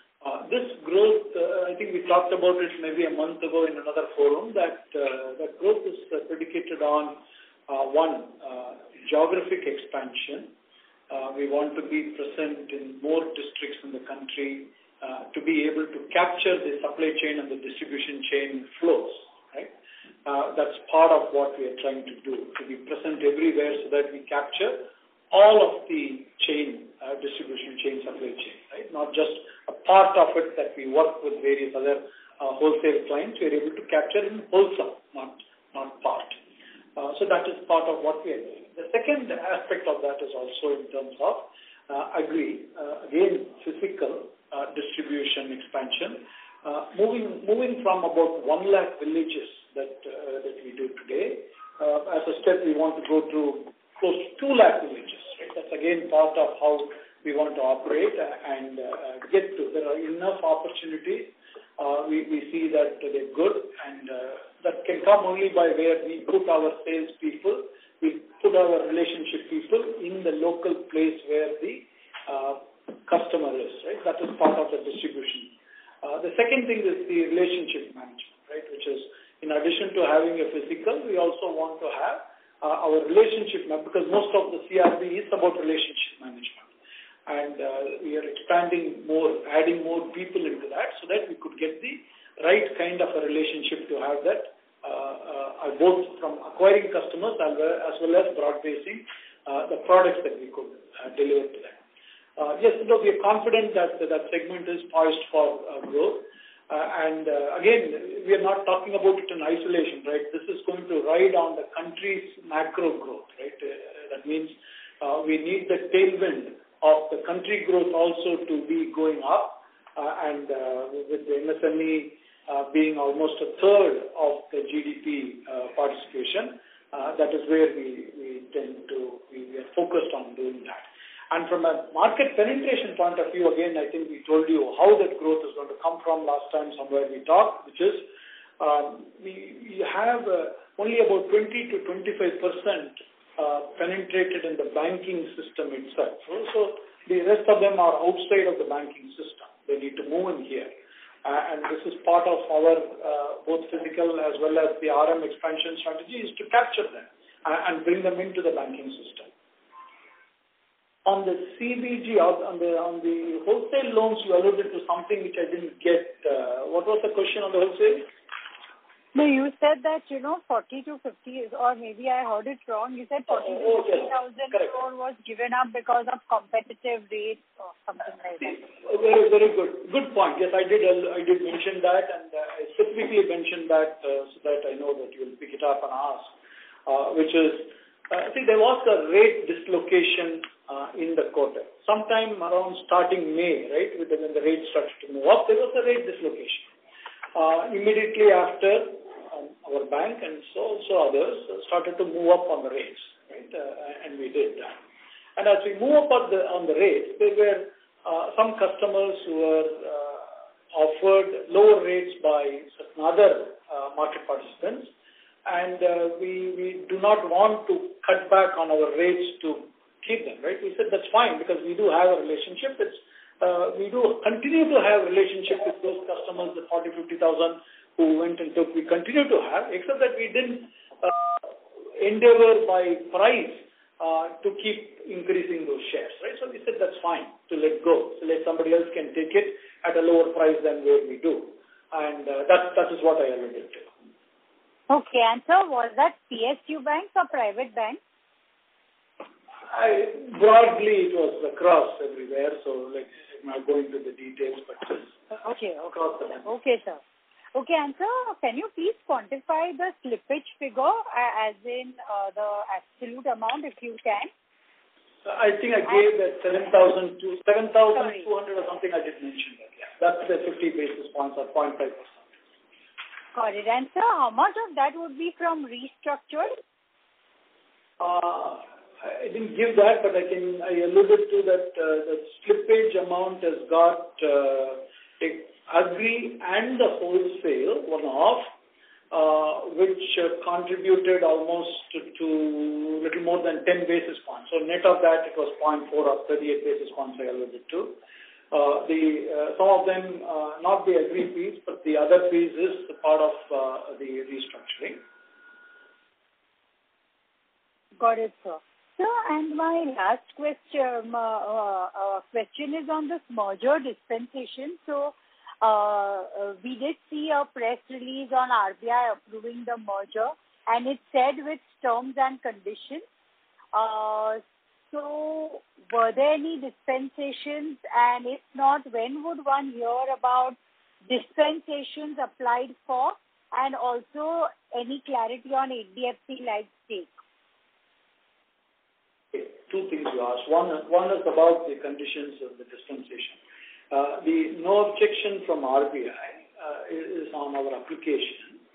Uh, this growth, uh, I think we talked about it maybe a month ago in another forum, that uh, growth is predicated on one, geographic expansion. We want to be present in more districts in the country to be able to capture the supply chain and the distribution chain flows, right? That's part of what we are trying to do, to be present everywhere so that we capture all of the chain, uh, distribution chain, supply chain, right? Not just a part of it that we work with various other uh, wholesale clients. We are able to capture in wholesale, not not part. Uh, so that is part of what we are doing. The second aspect of that is also in terms of agri. Again, physical distribution expansion. Moving moving from about 1 lakh villages that that we do today, as a step, we want to go to close to 2 lakh villages? That's again, part of how we want to operate and uh, get to. There are enough opportunities. Uh, we we see that they're good, and uh, that can come only by where we put our sales people, we put our relationship people in the local place where the customer is, right? That is part of the distribution. The second thing is the relationship management, right? Which is in addition to having a physical, we also want to have our relationship map, because most of the CRB is about relationship management. And we are expanding more, adding more people into that so that we could get the right kind of a relationship to have that, uh, uh, both from acquiring customers as well as broad-basing the products that we could deliver to them. Uh, Yes, we are confident that that segment is poised for growth. Uh, and uh, again, we are not talking about it in isolation, right? This is going to ride on the country's macro growth, right? Uh, that means we need the tailwind of the country growth also to be going up. And with the MSME being almost a third of the GDP participation, that is where we intend to we are focused on doing that. And from a market penetration point of view, again, I think we told you how that growth is going to come from last time somewhere we talked, which is, um, we have only about 20%-25% penetrated in the banking system itself. So the rest of them are outside of the banking system. They need to move in here. And this is part of our uh, both physical as well as the RM expansion strategy, is to capture them and bring them into the banking system. On the CBG, on the wholesale loans, you alluded to something which I didn't get. Uh, what was the question on the wholesale? No, you said that, you know, 40 to 50 is, or maybe I heard it wrong. You said forty 40,000 Correct. crore was given up because of competitive rates or something like that. Very, very good. Good point. Yes, I did, I did mention that, and uh, I specifically mentioned that, uh, so that I know that you'll pick it up and ask. Which is, I think there was a rate dislocation Uh, in the quarter. Sometime around starting May, right? When the rates started to move up, there was a rate dislocation. Uh, immediately after, um, our bank and so also others started to move up on the rates, right? Uh, and we did that. And as we move up on the rates, there were some customers who were offered lower rates by certain other market participants. And we, we do not want to cut back on our rates to keep them, right? We said, "That's fine, because we do have a relationship." It's, uh, we do continue to have relationship with those customers, the 40,000-50,000 who went and took. We continue to have, except that we didn't uh, endeavor by price uh, to keep increasing those shares, right? So we said, "That's fine to let go, So let somebody else can take it at a lower price than where we do." And uh, that, that is what I alluded to. Okay. Sir, was that PSU banks or private banks? Broadly, it was across everywhere, so, like, I'm not going into the details, but. Okay. Across the bank. Okay, sir. Okay, sir, can you please quantify the slippage figure, as in, the absolute amount, if you can? I think I gave that 7,000 to 7,200 Sorry. or something, I did mention that, yeah. That's the 50 basis points or 0.5%. Got it. Sir, how much of that would be from restructured? Uh, I didn't give that, but I can, I alluded to that uh, the slippage amount has got uh, agri and the wholesale one off, uh, which uh, contributed almost to, to little more than 10 basis points. So net of that, it was 0.4 or 38 basis points I alluded to. Uh, the uh, some of them uh, not the agri piece, but the other piece is part of uh, the restructuring. Got it, sir. Sir, and my last question, uh, uh, uh, question is on this merger dispensation. So, we did see a press release on RBI approving the merger, and it said with terms and conditions. So, were there any dispensations, and if not, when would one hear about dispensations applied for, and also any clarity on HDFC Life stake? Two things you asked. One, one is about the conditions of the dispensation. Uh, the no objection from RBI uh, is on our application.